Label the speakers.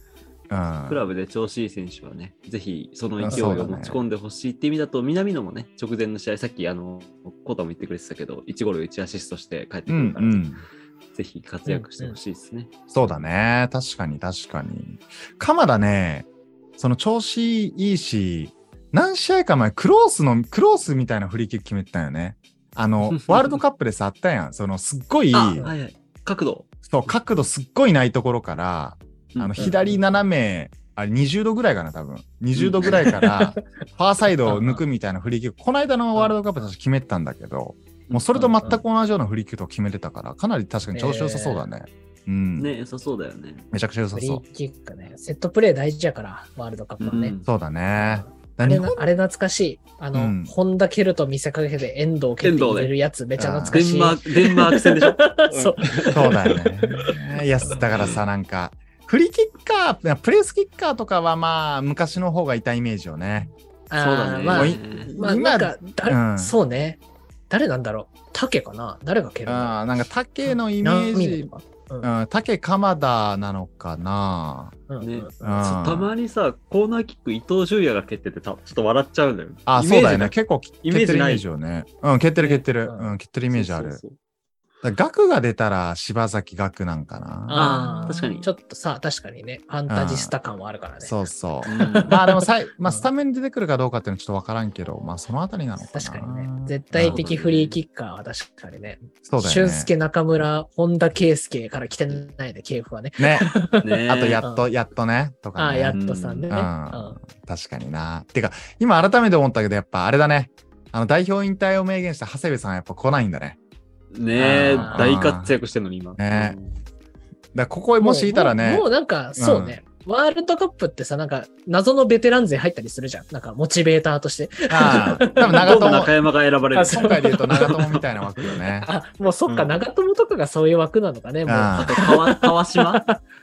Speaker 1: うん
Speaker 2: クラブで調子いい選手はね、ぜひその
Speaker 1: あ
Speaker 2: 勢い
Speaker 1: そ
Speaker 2: を
Speaker 1: うだね
Speaker 2: 持ち込んでほしいって意味だと、南野もね、直前の試合、さっき、あの、コータも言ってくれてたけど、1ゴール1アシストして帰って
Speaker 1: う
Speaker 2: くる
Speaker 1: ん、
Speaker 2: か
Speaker 1: う
Speaker 2: ら、
Speaker 1: ん。
Speaker 2: ぜひ活躍してほしいですね。
Speaker 1: そうだね。確かに、確かに。鎌田ね、その調子いいし、何試合か前、クロースの、クロースみたいなフリーキック決 めてたよね。あの、ワールドカップでさ、あったやん。その、すっごい、
Speaker 2: あ、はいはい。角度。
Speaker 1: そう、角度すっごいないところから、あの、左斜め、あれ20度ぐらいかな、多分。20度ぐらいから、 ファーサイドを抜くみたいなフリーキック、この間のワールドカップで私決めてたんだけど、もうそれと全く同じようなフリーキックを決めてたから、かなり確かに調子良さそうだね。うん、
Speaker 2: ね、良さそうだよね。
Speaker 1: めちゃくちゃ良さ
Speaker 3: フリ
Speaker 1: そ
Speaker 3: ーキックね。セットプレー大事やから、ワールドカップはね。
Speaker 2: うん
Speaker 1: う。そうだね。
Speaker 3: あ
Speaker 1: だ
Speaker 3: れ
Speaker 1: 日
Speaker 3: な
Speaker 1: 本
Speaker 3: あれ懐かしい。あの、
Speaker 1: うん
Speaker 3: 本田蹴ると見せかけて遠藤蹴って入れるやつめちゃ懐か
Speaker 2: デ
Speaker 3: し
Speaker 2: ン
Speaker 3: い。
Speaker 2: マーク、デンマーク戦でしょ
Speaker 3: そう。
Speaker 1: そうだよね。いや、だからさ、なんか、フリーキッカー、プレースキッカーとかはまあ、昔の方がいたイメージよね。
Speaker 3: あ
Speaker 2: そ
Speaker 3: ー
Speaker 2: うだね。
Speaker 3: まあ
Speaker 1: もう、
Speaker 3: まあ、
Speaker 1: 今
Speaker 3: なんか、誰、
Speaker 1: うん
Speaker 3: そうね。誰なんだろう。竹かな誰が蹴るの
Speaker 1: あーなんか、竹のイメ
Speaker 3: ナミ
Speaker 1: ージ
Speaker 3: と、か
Speaker 1: うん、竹鎌田なのかな。
Speaker 3: うんうん
Speaker 2: ね
Speaker 3: うん
Speaker 1: うん、
Speaker 2: そうたまにさ、コーナーキック伊藤純也が蹴っててた、ちょっと笑っちゃうんだよ。
Speaker 1: あ、
Speaker 2: イ
Speaker 1: そ
Speaker 2: メー
Speaker 1: う
Speaker 2: ジ
Speaker 1: だよね。
Speaker 2: が
Speaker 1: 結構、蹴って
Speaker 2: イメー
Speaker 1: る
Speaker 2: ジ
Speaker 1: イメ
Speaker 2: ない
Speaker 1: ージよね。うん、蹴ってる蹴ってる。
Speaker 3: うん
Speaker 1: うん、蹴ってるイメージある。
Speaker 2: そうそう
Speaker 1: だから額が出たら、柴崎額なんかな。
Speaker 3: あ
Speaker 2: あ
Speaker 3: あ、
Speaker 2: ー確かに
Speaker 3: ちょっとさ、確かにね、ファンタジスタ感はあるからね。
Speaker 1: そうそ
Speaker 2: そう
Speaker 1: う。
Speaker 2: うん
Speaker 1: まあでもさい、まあ、
Speaker 3: うん
Speaker 1: スタメンで出てくるかどうかっていうのはちょっとわからんけど、まあそのあたりなのかな。
Speaker 3: 確かにね。絶対的フリーキッカーは確かにね。
Speaker 1: そうだよ
Speaker 3: 俊
Speaker 1: ね。
Speaker 3: 介、中村、本田圭佑から来てないで、系譜はね。
Speaker 1: ね。
Speaker 2: ね
Speaker 1: あと、やっと、やっとね。と
Speaker 3: あ
Speaker 1: か
Speaker 3: あ、
Speaker 1: ね。
Speaker 3: やっとさんでね。
Speaker 1: う
Speaker 3: うんん
Speaker 1: 確かにな。てか、今改めて思ったけど、やっぱあれだね。あの代表引退を明言した長谷部さんはやっぱ来ないんだね。
Speaker 2: ねえ、
Speaker 3: あー
Speaker 2: 大活躍してるのに今。
Speaker 1: ねだからここへもしいたら
Speaker 3: もう
Speaker 1: ね
Speaker 3: もう、なんか、そうね。ワールドカップってさ、なんか、謎のベテラン勢入ったりするじゃん。なんか、モチベーターとして。
Speaker 1: ああ、多分長
Speaker 2: 今
Speaker 1: 友、
Speaker 2: 度中山が選ばれる
Speaker 3: あ。そう
Speaker 1: 今回で言うと長友みたいな枠よ ね。
Speaker 3: あ、もうそっか、
Speaker 2: うん
Speaker 3: 長友とかがそういう枠なのかね、もう。
Speaker 1: あ
Speaker 2: あと川川島